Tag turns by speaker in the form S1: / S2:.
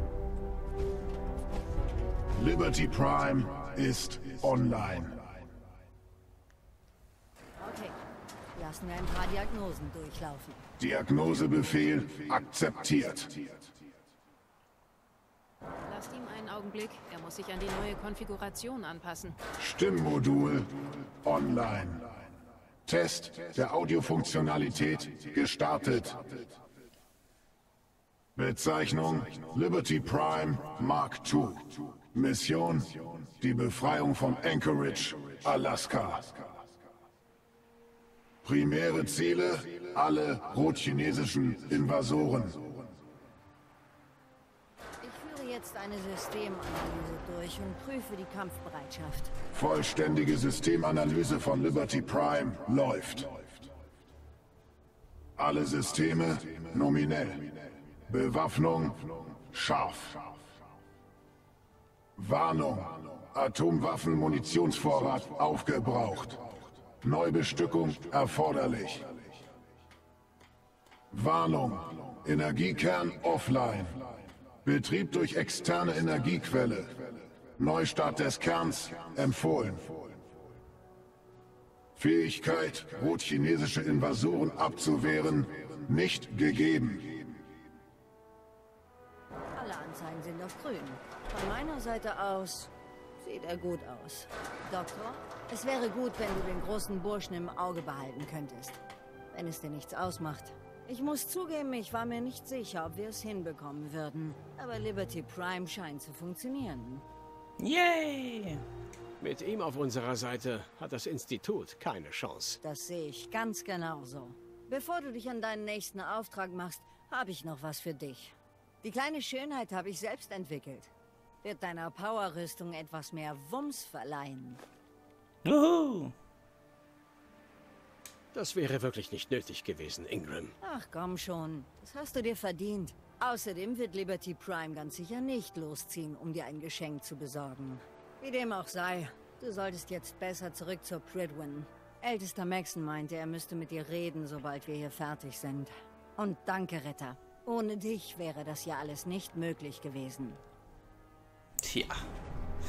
S1: Liberty Prime ist online.
S2: Okay, lassen wir ein paar Diagnosen durchlaufen.
S1: Diagnosebefehl akzeptiert.
S3: Lasst ihm einen Augenblick. Er muss sich an die neue Konfiguration anpassen.
S1: Stimmmodul online. Test der Audiofunktionalität gestartet. Bezeichnung Liberty Prime Mark II. Mission die Befreiung von Anchorage, Alaska. Primäre Ziele alle rotchinesischen Invasoren.
S2: Ich führe jetzt eine Systemanalyse durch und prüfe die Kampfbereitschaft.
S1: Vollständige Systemanalyse von Liberty Prime läuft. Alle Systeme nominell. Bewaffnung scharf. Warnung. Atomwaffen-Munitionsvorrat aufgebraucht. Neubestückung erforderlich. Warnung. Energiekern offline. Betrieb durch externe Energiequelle. Neustart des Kerns empfohlen. Fähigkeit, rotchinesische Invasoren abzuwehren, nicht gegeben.
S2: Sind auf grün. Von meiner Seite aus sieht er gut aus. Doktor, es wäre gut, wenn du den großen Burschen im Auge behalten könntest. Wenn es dir nichts ausmacht. Ich muss zugeben, ich war mir nicht sicher, ob wir es hinbekommen würden. Aber Liberty Prime scheint zu funktionieren.
S4: Yay!
S5: Mit ihm auf unserer Seite hat das Institut keine Chance.
S2: Das sehe ich ganz genauso. Bevor du dich an deinen nächsten Auftrag machst, habe ich noch was für dich. Die kleine Schönheit habe ich selbst entwickelt. Wird deiner Powerrüstung etwas mehr Wumms verleihen.
S4: Juhu!
S5: Das wäre wirklich nicht nötig gewesen, Ingram.
S2: Ach komm schon, das hast du dir verdient. Außerdem wird Liberty Prime ganz sicher nicht losziehen, um dir ein Geschenk zu besorgen. Wie dem auch sei, du solltest jetzt besser zurück zur Pridwin. Ältester Maxon meinte, er müsste mit dir reden, sobald wir hier fertig sind. Und danke, Ritter. Ohne dich wäre das ja alles nicht möglich gewesen.
S4: Tja.